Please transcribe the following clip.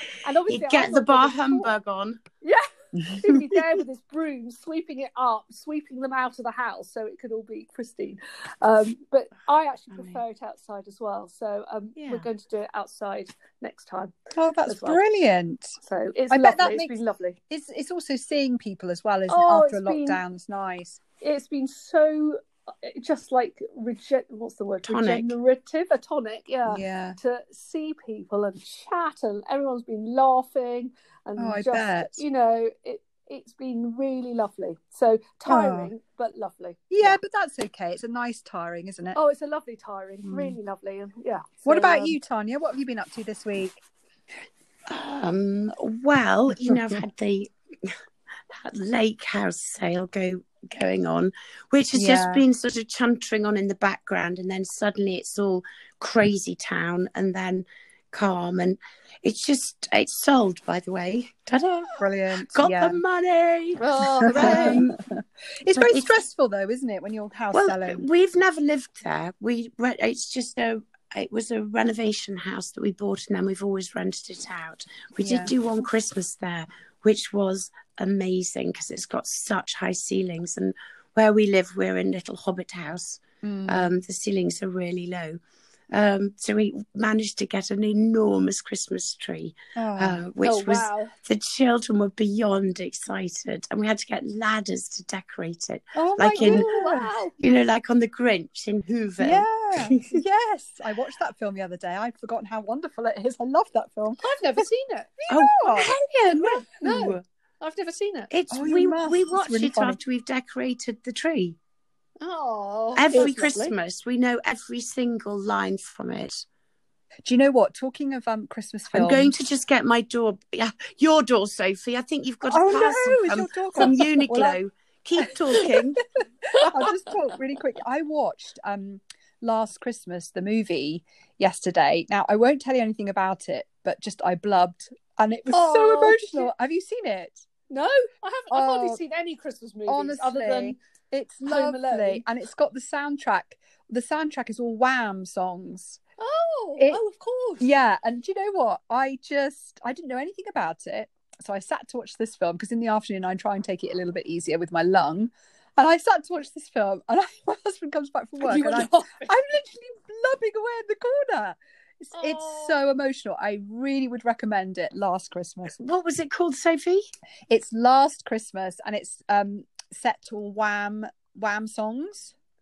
And obviously, He'd get the bar bothered at all. humbug on. He'd be there with his broom, sweeping it up, sweeping them out of the house so it could all be pristine. Um, but I actually Funny. prefer it outside as well. So um, Yeah. we're going to do it outside next time. Oh, that's well. brilliant. So it's I lovely. bet that It's makes- been lovely. It's it's also seeing people as well, isn't Oh, it? After a it's been- lockdown, it's nice. it's been so uh, just like rege- what's the word Tonic. regenerative a tonic yeah. Yeah. to see people and chat and everyone's been laughing and Oh, I just bet. you know it it's been really lovely so tiring but lovely Yeah, but that's okay. It's a nice tiring, isn't it? oh it's a lovely tiring Mm. really lovely and yeah what So, about um, you, Tanya? What have you been up to this week? Um, well, you know, I've had the that lake house sale go going on, which has Yeah. just been sort of chuntering on in the background, and then suddenly it's all crazy town, and then calm, and it's just it's sold. By the way, ta-da! Brilliant. Got yeah. the money. oh. Um, It's very it's- stressful though, isn't it, when you're house well, selling? we've never lived there. We it's just a it was a renovation house that we bought, and then we've always rented it out. We Yeah. did do one Christmas there, which was amazing because it's got such high ceilings, and where we live, we're in little hobbit house. Mm. Um, the ceilings are really low. Um, so we managed to get an enormous Christmas tree, Oh. uh, which oh was wow! the children were beyond excited, and we had to get ladders to decorate it. Oh like my in- wow! You know, like on the Grinch in Whoville. Yeah, yes. I watched that film the other day. I'd forgotten how wonderful it is. I love that film. I've never seen it. Oh, not? Helen, no. No. I've never seen it. It's Oh, we must. we It's watch really it funny. after we've decorated the tree. Oh, every that's lovely. Christmas, we know every single line from it. Do you know what? Talking of um Christmas films, I'm going to just get my door. Yeah, your door, Sophie. I think you've got a Oh parcel no! Is from, your dog from on? Uniqlo. Well, I- Keep talking. I'll just talk really quick. I watched um Last Christmas, the movie, yesterday. Now I won't tell you anything about it, but just I blubbed and it was so Oh, did emotional. Have you seen it? No, I haven't. I've Oh, hardly seen any Christmas movies honestly, other than It's Home lovely, Alone. and it's got the soundtrack. The soundtrack is all Wham songs. oh, It- oh, of course. Yeah, and do you know what? I just I didn't know anything about it, so I sat to watch this film because in the afternoon I try and take it a little bit easier with my lung, and I sat to watch this film, and I, my husband comes back from work, You and I'm. I'm literally blubbing away in the corner. It's, it's so emotional. I really would recommend it. Last Christmas. What was it called, Sophie? It's Last Christmas, and it's um set to all Wham Wham songs.